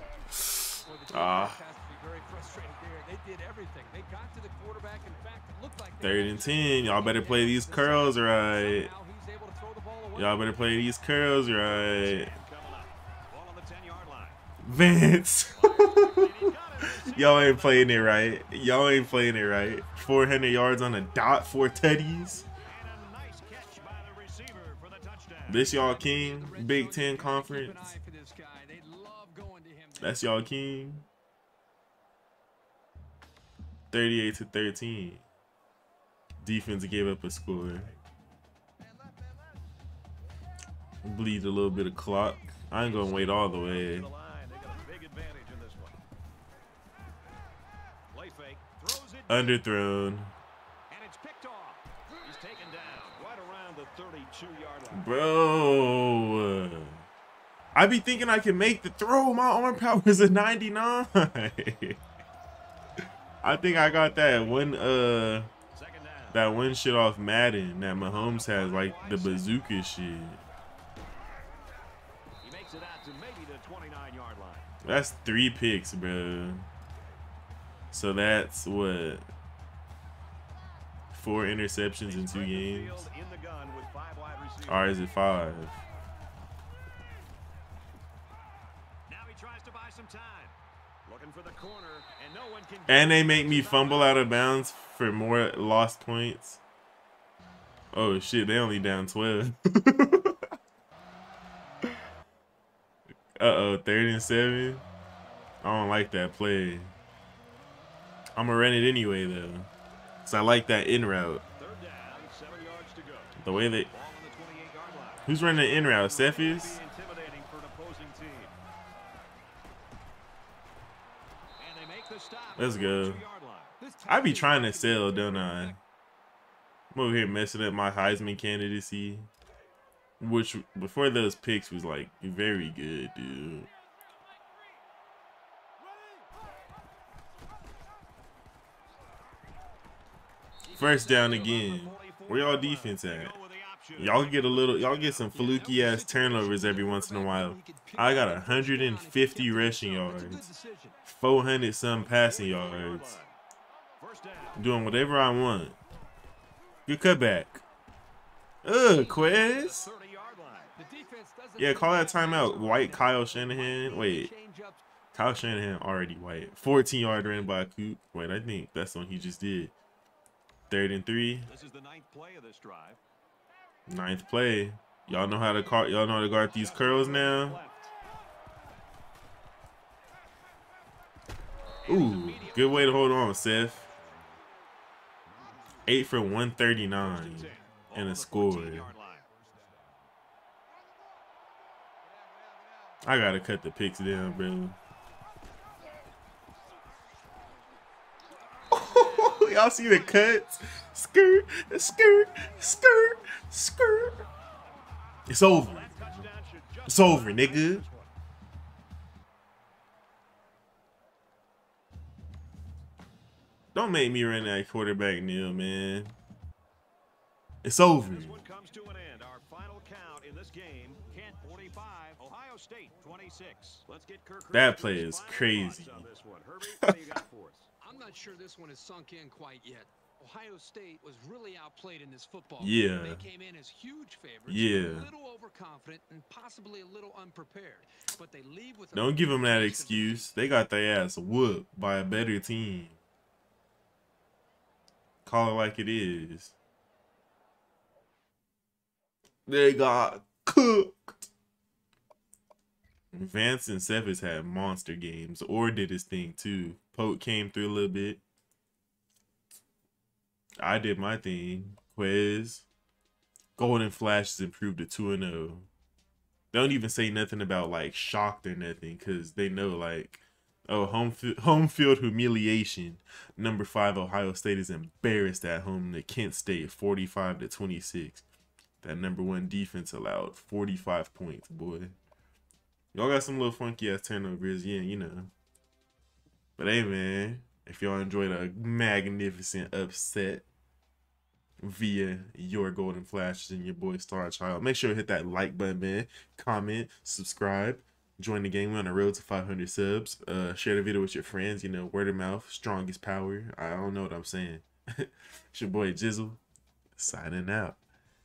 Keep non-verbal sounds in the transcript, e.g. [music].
Ah. Third and 10. Y'all better play these curls right. Y'all better play these curls right. Coming up. Ball on the 10-yard line. Vince. [laughs] Y'all ain't playing it right. Y'all ain't playing it right. 400 yards on a dot, four tutties. This y'all king, Big Ten conference. Keep an eye for this guy. They love going to him. That's y'all king. 38 to 13. Defense gave up a score. Bleed a little bit of clock. I ain't gonna wait all the way. To the line. They got a big advantage in this one. Play fake. Throws it. Underthrown. And it's picked off. He's taken down right around the 32-yard line. Bro. I be thinking I can make the throw. My arm power is a 99. [laughs] I think I got that one uh that one shit off Madden that Mahomes has like the bazooka shit. He makes it out to maybe the 29-yard line. That's three picks, bro. So that's what four interceptions in two games. Field in the gun with five. Or is it five? Now he tries to buy some time. Looking for the corner, and no one can. And they make me fumble out of bounds for more lost points. Oh shit, they only down 12. [laughs] Uh-oh, third and seven. I don't like that play. I'm gonna run it anyway though. Cause I like that in route. Third down, seven yards to go. The way they Ball on the 28-yard line. Who's running the in route? At Let's go. 42-yard I be trying to sell, don't I? I'm over here messing up my Heisman candidacy. Which before those picks was like very good, dude. First down again. Where y'all defense at? Y'all get a little y'all get some fluky ass turnovers every once in a while. I got 150 rushing yards, 400 some passing yards. Doing whatever I want. Good cutback. Ugh, Quez. 30-yard line. The defense doesn't Yeah, call that timeout. White Kyle. Shanahan. Wait. Kyle Shanahan already white. 14 yard ran by Coop. Wait, I think that's the one he just did. Third and three. This is the ninth play of this drive. Ninth play. Y'all know how to call. Y'all know how to guard these curls now. Ooh, good way to hold on, Seth. Eight for 139 and a score. I gotta cut the picks down, bro. Y'all see the cuts? Skirt, skirt, skirt, skirt. It's over. It's over, nigga. Don't make me run that quarterback kneel, man. It's over. This one comes to an end. Our final count in this game, Kent 45, Ohio State 26. Let's get Kirk That play is crazy. This one. [laughs] Herbie, what do you got for us? I'm not sure this one has sunk in quite yet. Ohio State was really outplayed in this football. Yeah. They came in as huge favorites. Yeah. A little overconfident and possibly a little unprepared. But they leave with Don't give them that excuse. They got their ass whooped by a better team. Call it like it is. They got cooked. Vance and Cephas had monster games. Orr did his thing too. Poke came through a little bit. I did my thing. Quez. Golden Flashes improved to 2 and 0 don't even say nothing about like shocked or nothing because they know like oh home home field humiliation number five ohio state is embarrassed at home to kent state 45 to 26 that number one defense allowed 45 points boy y'all got some little funky ass turnovers yeah you know. But hey man if y'all enjoyed a magnificent upset via your golden flashes and your boy starchild make sure to hit that like button man. Comment subscribe join the game we're on the road to 500 subs. Uh share the video with your friends you know word of mouth strongest power. I don't know what i'm saying. [laughs] It's your boy jizzle signing out.